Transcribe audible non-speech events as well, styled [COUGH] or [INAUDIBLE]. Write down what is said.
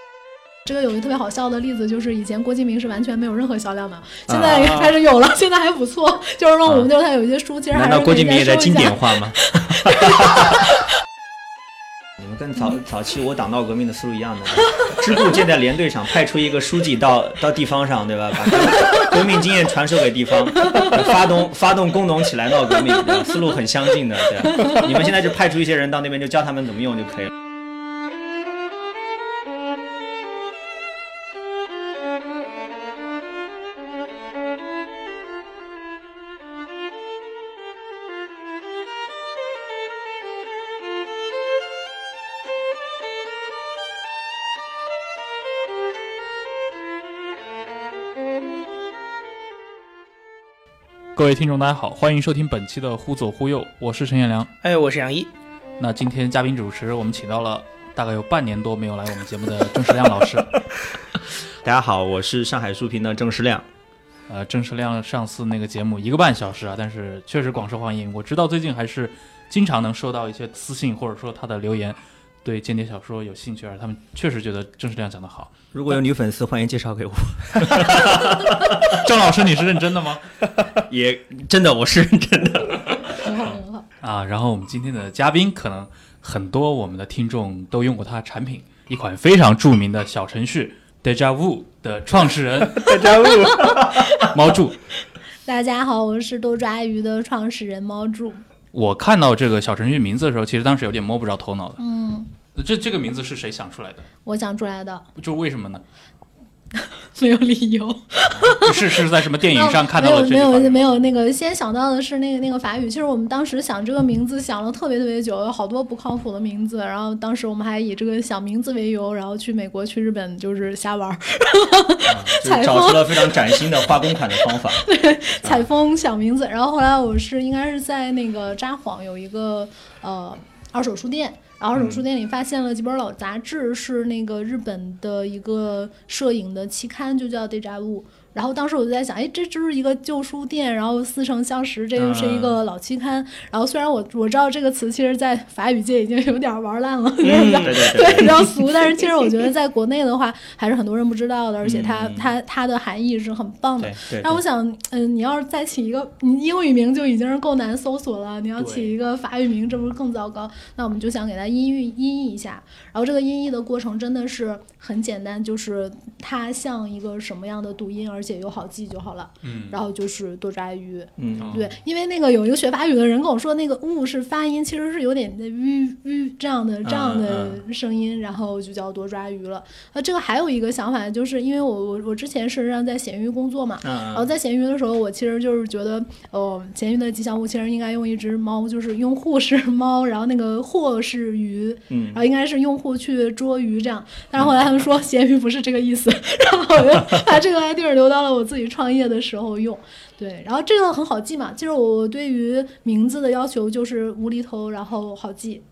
这个有一个特别好笑的例子，就是以前郭敬明是完全没有任何销量的，现在也开始有了，现在还不错。就是说我们就是他有一些书，其实还是难道郭敬明也在经可以再收一下典化吗？[LAUGHS] 跟早早期我党闹革命的思路一样的，[LAUGHS] 支部建在连队上，派出一个书记到到地方上，对吧？把革 [LAUGHS] 革命经验传授给地方，发动发动工农起来闹革命，对吧？思路很相近的，对吧。你们现在就派出一些人到那边，就教他们怎么用就可以了。各位听众，大家好，欢迎收听本期的《忽左忽右》，我是陈彦良。哎，我是杨一。那今天嘉宾主持，我们请到了大概有半年多没有来我们节目的郑世亮老师。[LAUGHS] 大家好，我是上海书评的郑世亮。呃，郑世亮上次那个节目一个半小时啊，但是确实广受欢迎。我知道最近还是经常能收到一些私信，或者说他的留言，对间谍小说有兴趣，而他们确实觉得郑世亮讲的好。如果有女粉丝，欢迎介绍给我。[LAUGHS] [LAUGHS] 郑老师，你是认真的吗？也真的，我是认真的。很好很好。啊，然后我们今天的嘉宾，可能很多我们的听众都用过他的产品，一款非常著名的小程序 Deja Vu 的创始人 Dejavu。[LAUGHS] 猫柱。大家好，我是多抓鱼的创始人猫柱。我看到这个小程序名字的时候，其实当时有点摸不着头脑的。嗯，这这个名字是谁想出来的？我想出来的，就为什么呢？[LAUGHS] 没有理由。是是在什么电影上看到没有没有没有那个，先想到的是那个那个法语。其实我们当时想这个名字想了特别特别久，有好多不靠谱的名字。然后当时我们还以这个想名字为由，然后去美国、去日本就是瞎玩儿，[LAUGHS] 就是找出了非常崭新的画公款的方法。[LAUGHS] 对采风想名字。然后后来我是应该是在那个札幌有一个呃二手书店。然后二手书店里发现了几本老杂志，是那个日本的一个摄影的期刊，就叫《Deja Vu》。然后当时我就在想，哎，这就是一个旧书店，然后似曾相识，这又是一个老期刊。然后虽然我我知道这个词，其实在法语界已经有点玩烂了，嗯，[LAUGHS] 对对对，比对。较俗，但是其实我觉得在国内的话，还是很多人不知道的，而且它、嗯它它的含义是很棒的对。对然后我想，嗯，你要是再起一个，你英语名就已经是够难搜索了，你要起一个法语名，这不是更糟糕？那我们就想给它音译音译一下。然后这个音译的过程真的是很简单，就是它像一个什么样的读音，而且又好记就好了。嗯，然后就是多抓鱼，嗯，对，因为那个有一个学法语的人跟我说，那个“呜”是发音，其实是有点“吁吁”这样的这样的声音，然后就叫多抓鱼了。呃，这个还有一个想法，就是因为我我我之前是让在闲鱼工作嘛，然后嗯在闲鱼的时候，我其实就是觉得，哦，闲鱼的吉祥物其实应该用一只猫，就是用户是猫，然后那个货是鱼，嗯然后应该是用户去捉鱼这样。但是后来他们说闲鱼不是这个意思，[LAUGHS] 然后我就把这个 idea 留到到了我自己创业的时候用。对，然后这个很好记嘛，其实我对于名字的要求就是无厘头，然后好记。